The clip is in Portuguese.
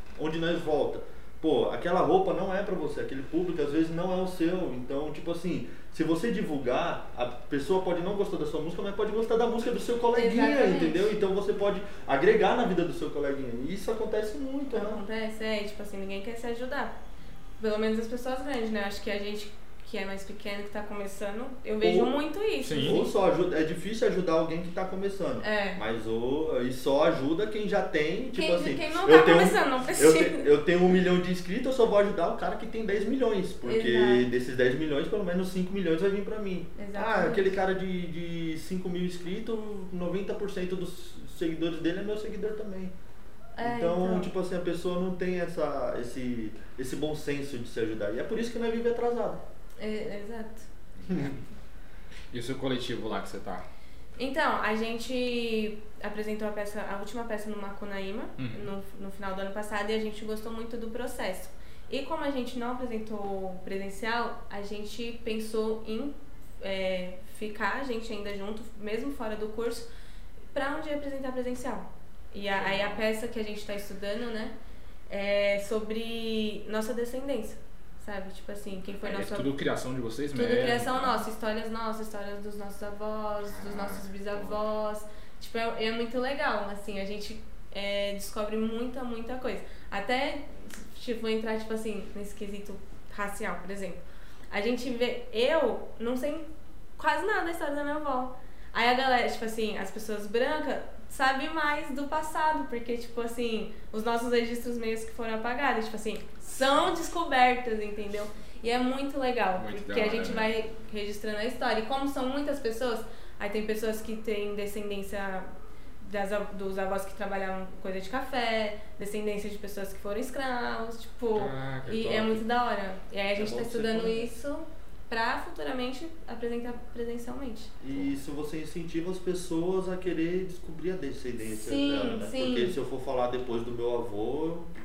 onde nós volta. Pô, aquela roupa não é pra você, aquele público às vezes não é o seu. Então, tipo assim, se você divulgar, a pessoa pode não gostar da sua música, mas pode gostar da música do seu coleguinha, Exatamente. entendeu? Então você pode agregar na vida do seu coleguinha. E isso acontece muito, né? Acontece, é, tipo assim, ninguém quer se ajudar. Pelo menos as pessoas grandes, né? Acho que a gente que é mais pequeno, que tá começando, eu vejo Ou- muito isso. Sim. Ou só ajuda, é difícil ajudar alguém que tá começando. É. Mas o, e só ajuda quem já tem, tipo Quem, assim. quem não eu tá tenho- começando, não Eu, precisa. te- eu tenho um milhão de inscritos, eu só vou ajudar o cara que tem 10 milhões. Porque Exato. desses 10 milhões, pelo menos 5 milhões vai vir pra mim. Exatamente. Ah, aquele cara de, de 5 mil inscritos, 90% dos seguidores dele é meu seguidor também. É, então, então. tipo assim, a pessoa não tem essa, esse, esse bom senso de se ajudar. E é por isso que nós vive atrasado. É, exato. E o seu coletivo lá que você tá? Então, a gente apresentou a peça, a última peça no Macunaíma, Uhum. no, no final do ano passado, e a gente gostou muito do processo. E como a gente não apresentou presencial, a gente pensou em é, ficar, a gente ainda junto, mesmo fora do curso, para um dia apresentar presencial. E a- aí a peça que a gente está estudando, né, é sobre nossa descendência, sabe? Tipo assim, quem foi É nosso tudo criação de vocês tudo mesmo? criação nossa, histórias nossas, histórias dos nossos avós, dos Ah, nossos bisavós. Tipo, é, é muito legal, assim, a gente é, descobre muita, muita coisa. Até, tipo, vou entrar, tipo assim, nesse quesito racial, por exemplo. A gente vê, eu não sei quase nada da história da minha avó. Aí a galera, tipo assim, as pessoas brancas sabem mais do passado, porque, tipo assim, os nossos registros meios que foram apagados, tipo assim, são descobertas, entendeu? E é muito legal, Muito porque da a gente né? vai registrando a história. E como são muitas pessoas, aí tem pessoas que têm descendência das, dos avós que trabalhavam com coisa de café, descendência de pessoas que foram escravos, tipo. Caraca, e top. é muito da hora. E aí a gente bom tá estudando isso pra futuramente apresentar presencialmente. E isso você incentiva as pessoas a querer descobrir a descendência Sim, dela, né? sim. Porque se eu for falar depois do meu avô,